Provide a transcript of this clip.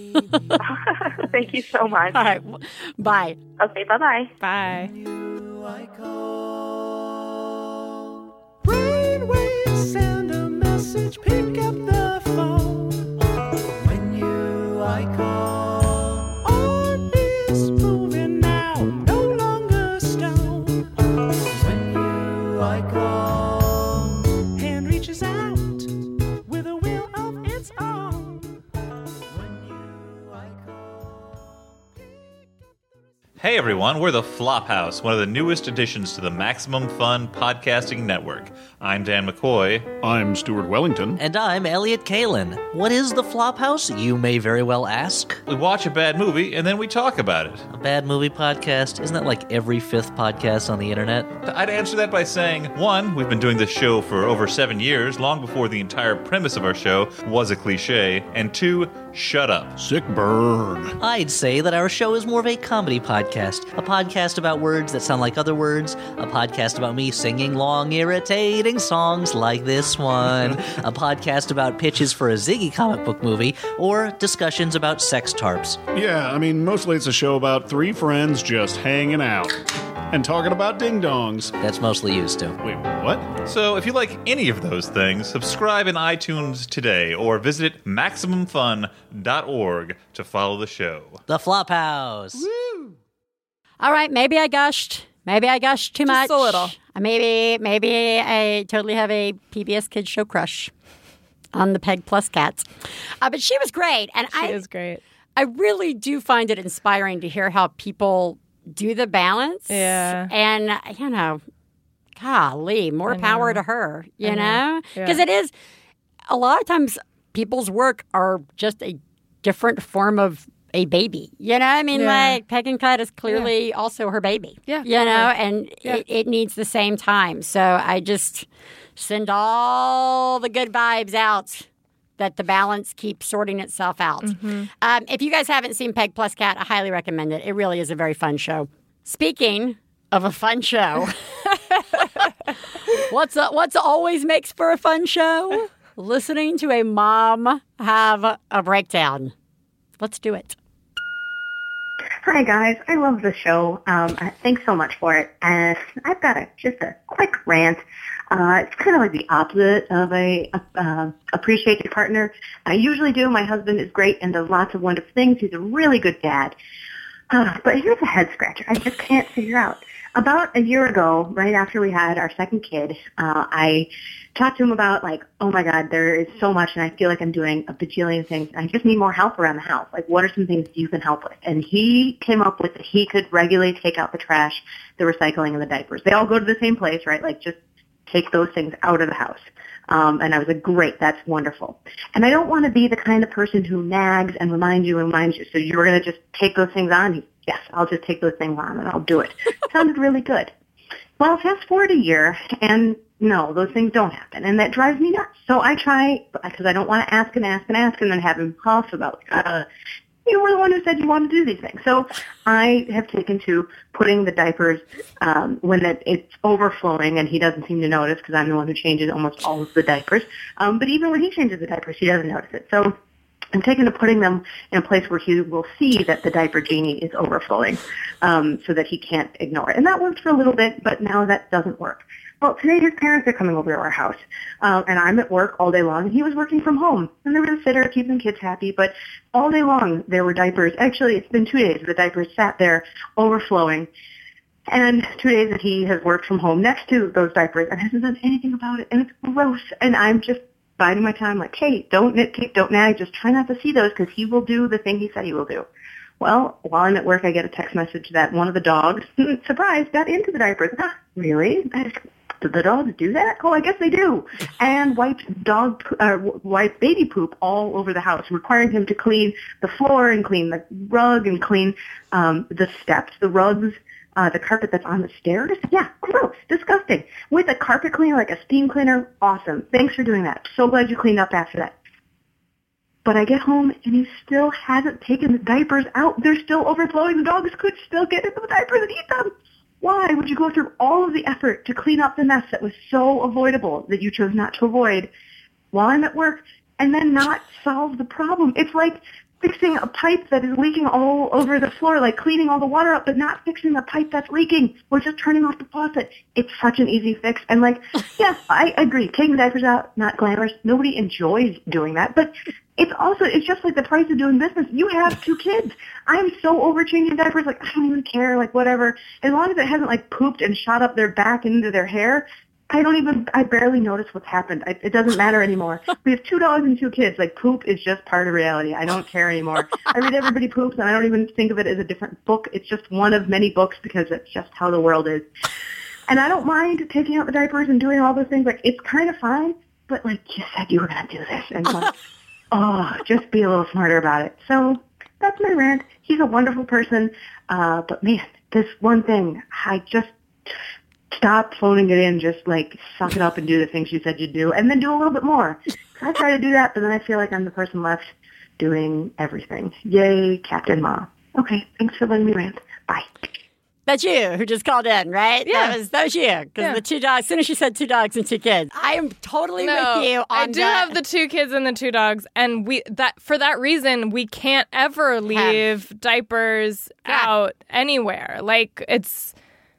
thank you so much. All right, w- bye. Okay, bye bye. Bye. I call. Brainwaves send a message, pick up the phone. When you I call. Art is moving now, no longer stone. When you I call. Hand reaches out with a will of its own. When you I call. Hey everyone, we're the Flophouse, one of the newest additions to the Maximum Fun Podcasting Network. I'm Dan McCoy. I'm Stuart Wellington. And I'm Elliot Kalin. What is the Flophouse, you may very well ask? We watch a bad movie and then we talk about it. A bad movie podcast? Isn't that like every fifth podcast on the internet? I'd answer that by saying one, we've been doing this show for over seven years, long before the entire premise of our show was a cliche, and two, shut up. Sick burn. I'd say that our show is more of a comedy podcast, a podcast about words that sound like other words, a podcast about me singing long, irritating songs like this one, a podcast about pitches for a Ziggy comic book movie, or discussions about sex tarps. Yeah, I mean, mostly it's a show about three friends just hanging out and talking about ding dongs. That's mostly used to. Wait, what? So if you like any of those things, subscribe in iTunes today or visit MaximumFun.org to follow the show. The Flophouse. All right, maybe I gushed. Maybe I gushed too much. Just a little. Uh, Maybe maybe I totally have a PBS Kids show crush on the Peg Plus Cats. Uh, but she was great, and She I is great. I really do find it inspiring to hear how people do the balance. Yeah. And, you know, golly, more power to her, you know? Because it is, a lot of times people's work are just a different form of a baby. You know, I mean, Yeah. like Peg and Cut is clearly also her baby. Yeah. You know, and It, it needs the same time. So I just send all the good vibes out that the balance keeps sorting itself out. Mm-hmm. Um, if you guys haven't seen Peg Plus Cat, I highly recommend it. It really is a very fun show. Speaking of a fun show, what's uh, what's always makes for a fun show? Listening to a mom have a breakdown. Let's do it. Hi guys, I love the show. Um, uh, thanks so much for it. And I've got a, just a quick rant. Uh, it's kind of like the opposite of a, a uh, appreciate your partner. I usually do. My husband is great and does lots of wonderful things. He's a really good dad. Uh, but here's a head scratcher. I just can't figure out. About a year ago, right after we had our second kid, uh, I talked to him about like, oh my God, there is so much, and I feel like I'm doing a bajillion things, and I just need more help around the house. Like, what are some things you can help with? And he came up with that he could regularly take out the trash, the recycling, and the diapers. They all go to the same place, right? Like, just take those things out of the house. Um, and I was like, great, that's wonderful. And I don't want to be the kind of person who nags and reminds you and reminds you. So you're going to just take those things on? He, yes, I'll just take those things on and I'll do it. Sounded really good. Well, fast forward a year and no, those things don't happen. And that drives me nuts. So I try, because I don't want to ask and ask and ask and then have him huff about, uh, you were the one who said you wanted to do these things. So I have taken to putting the diapers um, when that it's overflowing and he doesn't seem to notice because I'm the one who changes almost all of the diapers. Um, but even when he changes the diapers, he doesn't notice it. So I'm taken to putting them in a place where he will see that the diaper genie is overflowing um, so that he can't ignore it. And that worked for a little bit, but now that doesn't work. Well, today his parents are coming over to our house, uh, and I'm at work all day long. and He was working from home, and there was a sitter keeping kids happy, but all day long there were diapers. Actually, it's been two days. The diapers sat there overflowing, and two days that he has worked from home next to those diapers and hasn't done anything about it, and it's gross. And I'm just biding my time, like, hey, don't nitpick, don't nag, just try not to see those because he will do the thing he said he will do. Well, while I'm at work, I get a text message that one of the dogs, surprise, got into the diapers. Ah, really? Did the dogs do that? Oh, I guess they do. And wiped dog, po- uh, w- wiped baby poop all over the house, requiring him to clean the floor and clean the rug and clean um, the steps, the rugs, uh, the carpet that's on the stairs. Yeah, gross, disgusting. With a carpet cleaner, like a steam cleaner, awesome. Thanks for doing that. So glad you cleaned up after that. But I get home and he still hasn't taken the diapers out. They're still overflowing. The dogs could still get into the diapers and eat them. Why would you go through all of the effort to clean up the mess that was so avoidable that you chose not to avoid while I'm at work and then not solve the problem? It's like fixing a pipe that is leaking all over the floor, like cleaning all the water up, but not fixing the pipe that's leaking or just turning off the faucet. It's such an easy fix. And like, yes, I agree. Taking the diapers out, not glamorous. Nobody enjoys doing that, but it's also, it's just like the price of doing business. You have two kids. I'm so over changing diapers. Like, I don't even care. Like, whatever. As long as it hasn't like pooped and shot up their back and into their hair, I don't even, I barely notice what's happened. I, it doesn't matter anymore. We have two dogs and two kids. Like poop is just part of reality. I don't care anymore. I read everybody poops and I don't even think of it as a different book. It's just one of many books because that's just how the world is. And I don't mind taking out the diapers and doing all those things. Like it's kind of fine, but like you said you were going to do this. And like, oh, just be a little smarter about it. So that's my rant. He's a wonderful person. Uh, but man, this one thing, I just stop phoning it in. Just like suck it up and do the things you said you'd do, and then do a little bit more. 'Cause I try to do that, but then I feel like I'm the person left doing everything. Yay, Captain Ma. Okay, thanks for letting me rant. Bye. That's you who just called in, right? That was that was you because the two dogs. As soon as she said two dogs and two kids, I am totally with you. On I do that. have the two kids and the two dogs, and we that for that reason we can't ever leave diapers out anywhere. Like it's